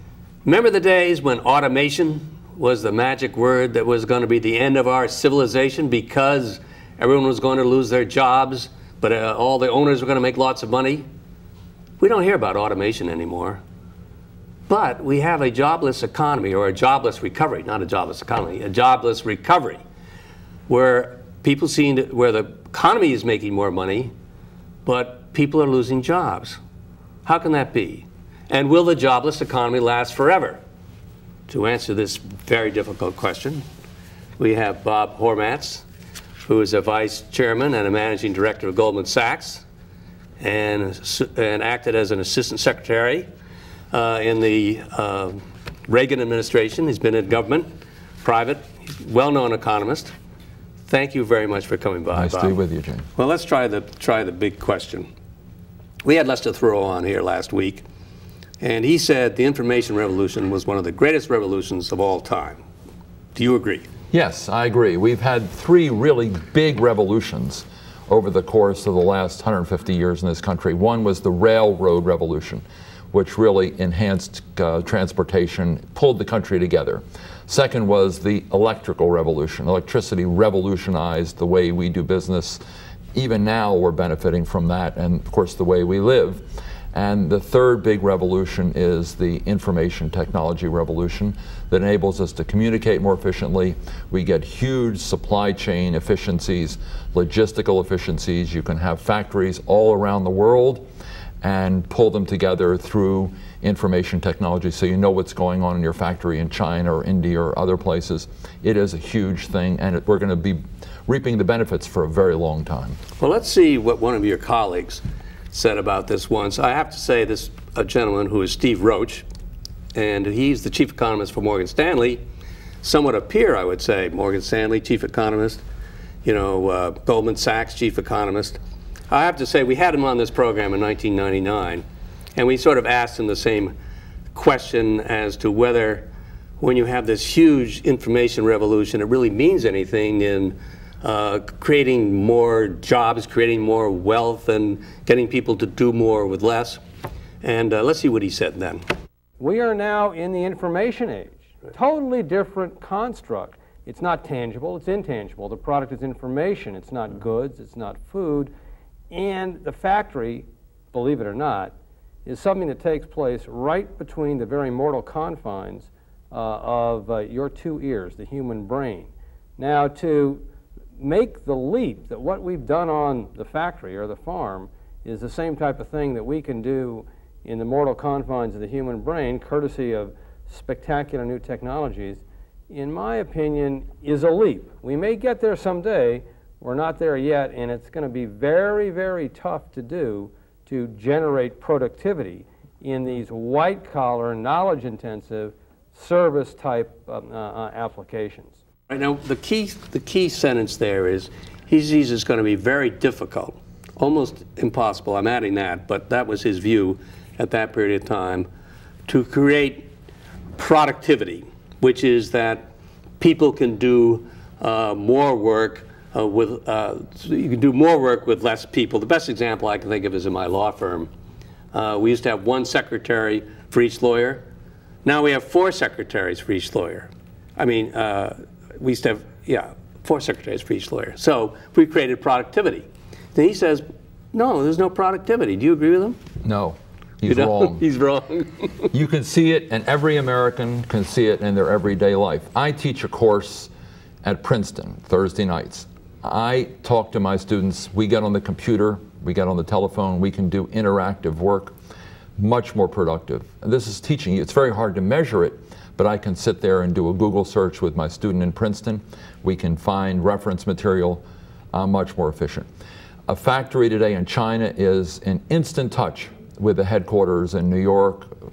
Remember the days when automation was the magic word that was going to be the end of our civilization because everyone was going to lose their jobs, but uh, all the owners were going to make lots of money? We don't hear about automation anymore. But we have a jobless economy or a jobless recovery, not a jobless economy, a jobless recovery, where people seeing to, where the economy is making more money, but people are losing jobs. How can that be? And will the jobless economy last forever? To answer this very difficult question, we have Bob Hormats, who is a vice chairman and a managing director of Goldman Sachs, and, and acted as an assistant secretary uh, in the uh, Reagan administration. He's been in government, private, well-known economist. Thank you very much for coming by. Nice Bob. to be with you, Jim. Well, let's try the try the big question. We had Lester Thurow on here last week, and he said the information revolution was one of the greatest revolutions of all time. Do you agree? Yes, I agree. We've had three really big revolutions over the course of the last 150 years in this country. One was the railroad revolution which really enhanced uh, transportation, pulled the country together. Second was the electrical revolution. Electricity revolutionized the way we do business. Even now, we're benefiting from that, and of course, the way we live. And the third big revolution is the information technology revolution that enables us to communicate more efficiently. We get huge supply chain efficiencies, logistical efficiencies. You can have factories all around the world and pull them together through information technology so you know what's going on in your factory in China or India or other places. It is a huge thing and we're going to be reaping the benefits for a very long time. Well, let's see what one of your colleagues said about this once. I have to say this a gentleman who is Steve Roach, and he's the chief economist for Morgan Stanley, somewhat a peer, I would say. Morgan Stanley, chief economist, you know, uh, Goldman Sachs, chief economist. I have to say, we had him on this program in 1999, and we sort of asked him the same question as to whether, when you have this huge information revolution, it really means anything in uh, creating more jobs, creating more wealth, and getting people to do more with less. And uh, let's see what he said then. We are now in the information age. Totally different construct. It's not tangible, it's intangible. The product is information, it's not goods, it's not food. And the factory, believe it or not, is something that takes place right between the very mortal confines uh, of uh, your two ears, the human brain. Now, to make the leap that what we've done on the factory or the farm is the same type of thing that we can do in the mortal confines of the human brain, courtesy of spectacular new technologies, in my opinion, is a leap. We may get there someday, we're not there yet, and it's going to be very, very tough to do to generate productivity in these white-collar, knowledge-intensive, service-type um, uh, uh, applications. Now, the key, the key sentence there is he sees it's going to be very difficult, almost impossible. I'm adding that, but that was his view at that period of time, to create productivity, which is that people can do uh, more work uh, with, uh, you can do more work with less people. The best example I can think of is in my law firm. Uh, we used to have one secretary for each lawyer. Now we have four secretaries for each lawyer. I mean, uh, we used to have, yeah, four secretaries for each lawyer. So we created productivity. Then he says, no, there's no productivity. Do you agree with him? No. He's wrong. He's wrong. you can see it, and every American can see it in their everyday life. I teach a course at Princeton Thursday nights. I talk to my students. We get on the computer, we get on the telephone, we can do interactive work, much more productive. This is teaching. You. It's very hard to measure it, but I can sit there and do a Google search with my student in Princeton. We can find reference material uh, much more efficient. A factory today in China is in instant touch with the headquarters in New York,